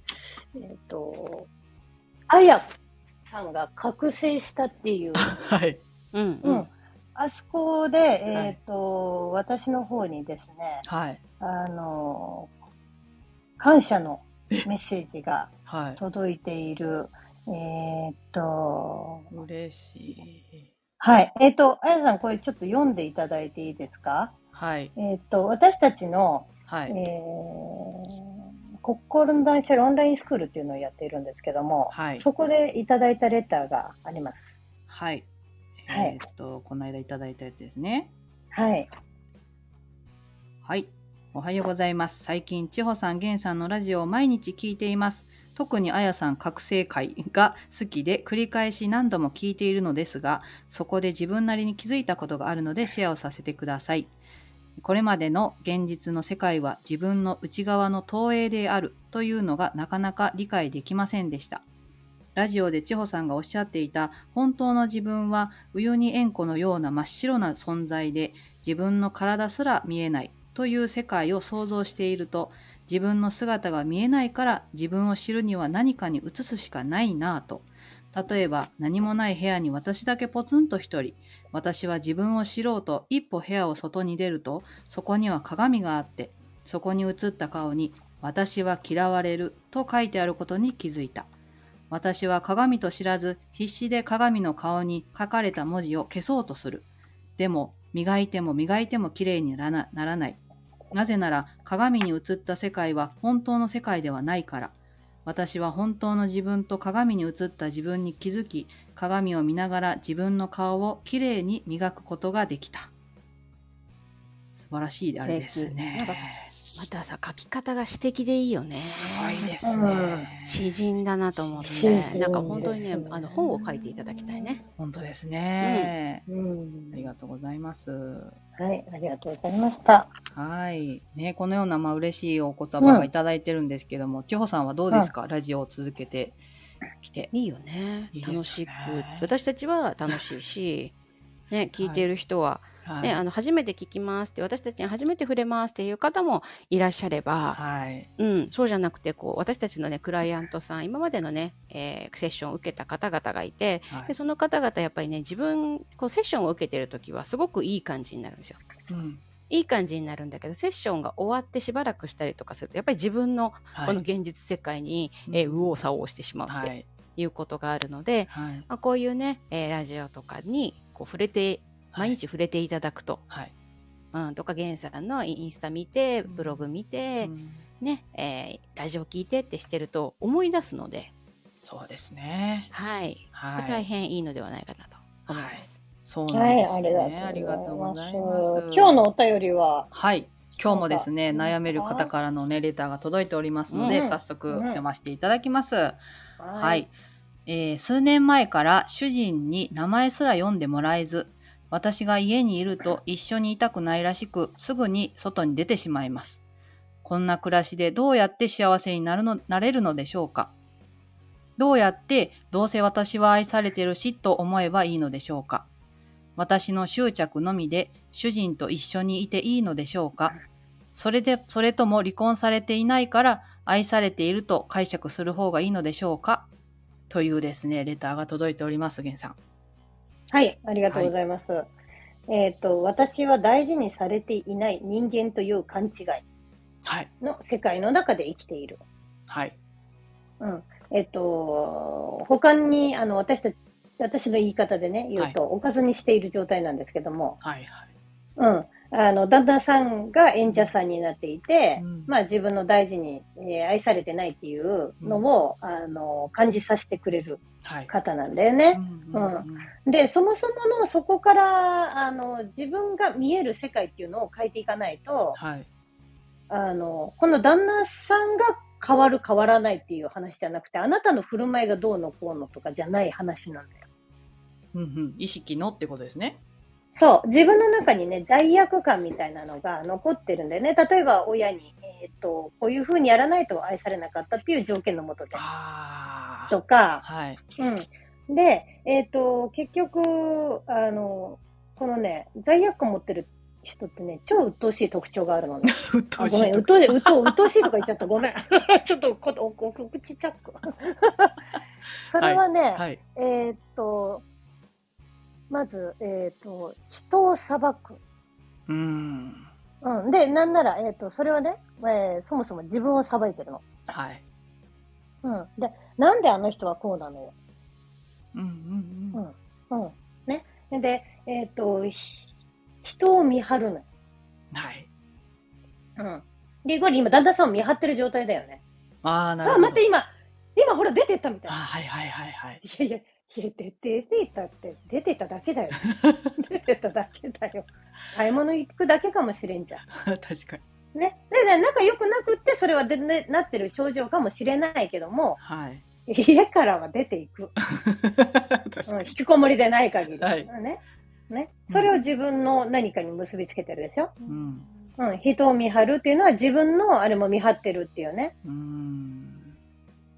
け、えっ、と、あやさんが覚醒したっていう、はい。うんううんん。あそこで、えっ、と、私の方にですね、はい。あの、感謝のメッセージがはい。届いている、えっ、と、嬉しい。はい。えっ、と、あやさん、これちょっと読んでいただいていいですかはい。えっ、と、私たちの、はえい。ー、国交論断してるオンラインスクールっていうのをやっているんですけども、はい。そこでいただいたレターがあります。はい。はいえーっと、この間いただいたやつですね。はい。はい。おはようございます。最近、千穂さん、源さんのラジオを毎日聞いています。特にあやさん覚醒会が好きで繰り返し何度も聞いているのですが、そこで自分なりに気づいたことがあるのでシェアをさせてください。これまでの現実の世界は自分の内側の投影であるというのがなかなか理解できませんでした。ラジオで千穂さんがおっしゃっていた本当の自分はウユニ塩湖のような真っ白な存在で自分の体すら見えないという世界を想像していると自分の姿が見えないから自分を知るには何かに移すしかないなぁと例えば何もない部屋に私だけポツンと一人私は自分を知ろうと一歩部屋を外に出るとそこには鏡があってそこに映った顔に私は嫌われると書いてあることに気づいた私は鏡と知らず必死で鏡の顔に書かれた文字を消そうとするでも磨いても磨いても綺麗にならなならない。なぜなら鏡に映った世界は本当の世界ではないから。私は本当の自分と鏡に映った自分に気づき、鏡を見ながら自分の顔を綺麗に磨くことができた。素晴らしいあれですね素敵なん。かまたさ、書き方が詩的でいいよね。すごいですうんね。詩人だなと思っ詩人ですて。ねなんか本当にね、あの本を書いていただきたいね。本当ですね。うんありがとうございます。はい。ありがとうございました。はい。ね、このような、まあ、嬉しいお言葉がいただいてるんですけども、千穂さんはどうですか、ラジオを続けてきて。いいよねいい。ですね楽しく。私たちは楽しいし、ね、聞いている人は、はい。ね、あの、初めて聞きますって、私たちに初めて触れますっていう方もいらっしゃれば、はい。うん、そうじゃなくてこう私たちの、ね、クライアントさん今までの、ねえーセッションを受けた方々がいてはいでその方々やっぱりね自分こうセッションを受けてる時はすごくいい感じになるんですよ。うん。いい感じになるんだけどセッションが終わってしばらくしたりとかするとやっぱり自分のはい。この現実世界に、うんえー右往左往してしまうっはてい。いうことがあるので、はい。まあ、こういうね、えーラジオとかにこう触れて毎日触れていただくと、はい。うん、とかゲンさんのインスタ見てブログ見て、うんね、えーラジオ聞いてってしてると思い出すので、そうですね。はい、は大い。変いいのではないかなと思います。そうはなんい。ですあよりね。ありががととううごござざいいま。ますす。今日のお便りは、はい。今日もですね、なんか悩める方からのね、レターが届いておりますので、うん早速読ませていただきます。は、。はいえー数年前から主人に名前すら読んでもらえず、私が家にいると一緒にいたくないらしく、すぐに外に出てしまいます。こんな暮らしでどうやって幸せになるのなれるのでしょうかどうやってどうせ私は愛されてるしと思えばいいのでしょうか私の執着のみで主人と一緒にいていいのでしょうかそれで、それとも離婚されていないから愛されていると解釈する方がいいのでしょうかというですね、レターが届いております、源さん。はい、ありがとうございます。えっ、と、私は大事にされていない人間という勘違いはい。の世界の中で生きている。はい。うん。えっ、と、他に、あの、私たち、私の言い方でね、言うと、おかずにしている状態なんですけども、はい。はい。うん。あの、旦那さんが演者さんになっていて、うんまあ自分の大事に、えー愛されてないっていうのを、あの、感じさせてくれるはい。方なんだよね。うんうんうんで、そもそものそこから、あの、自分が見える世界っていうのを変えていかないと、はい。あの、この旦那さんが変わる変わらないっていう話じゃなくて、あなたの振る舞いがどうのこうのとかじゃない話なんだよ。うんうん。意識のってことですね。そう、自分の中にね、罪悪感みたいなのが残ってるんだよね。例えば、親に、えーっ、と、こういう風にやらないと愛されなかったっていう条件のもとで、ああ。とか、はい。うん。で、えーっ、と、結局、あの、このね、罪悪感持ってる人ってね、超鬱陶しい特徴があるのね。うっとあうごしめん、いと。うとう、うとう、うとうしいとか言っちゃった。ごめん。 ちょっとこ、お、お、お口チャッ ク。それはね、はい。えーっと、まず、えーっと、人を裁く。うん。うん。で、なんなら、えーっと、それはね、えーそもそも自分を裁いてるの。はい。うん。で、なんであの人はこうなのよ。うんうんうん。うん。ね。で、えーっと、ひ人を見張るのよ。はい。うん。で、これ今、旦那さんを見張ってる状態だよね。ああ、なるほあ、ど。待って、今、今ほら出てったみたいあな。はいはいはいはい。 いやいや、いや出て出てたって、出てただ けだよ。出てただけだよ。買い物行くだけかもしれんじゃ確かに。ん。ね。だから仲良くなくって、それはで、ね、なってる症状かもしれないけども、はい。 家からは出ていく。確うん、か引に。きこもりでない限り。はいね。ね。それを自分の何かに結びつけてるでしょ。うん。うん。人を見張るっていうのは自分のあれも見張ってるっていうね。うん。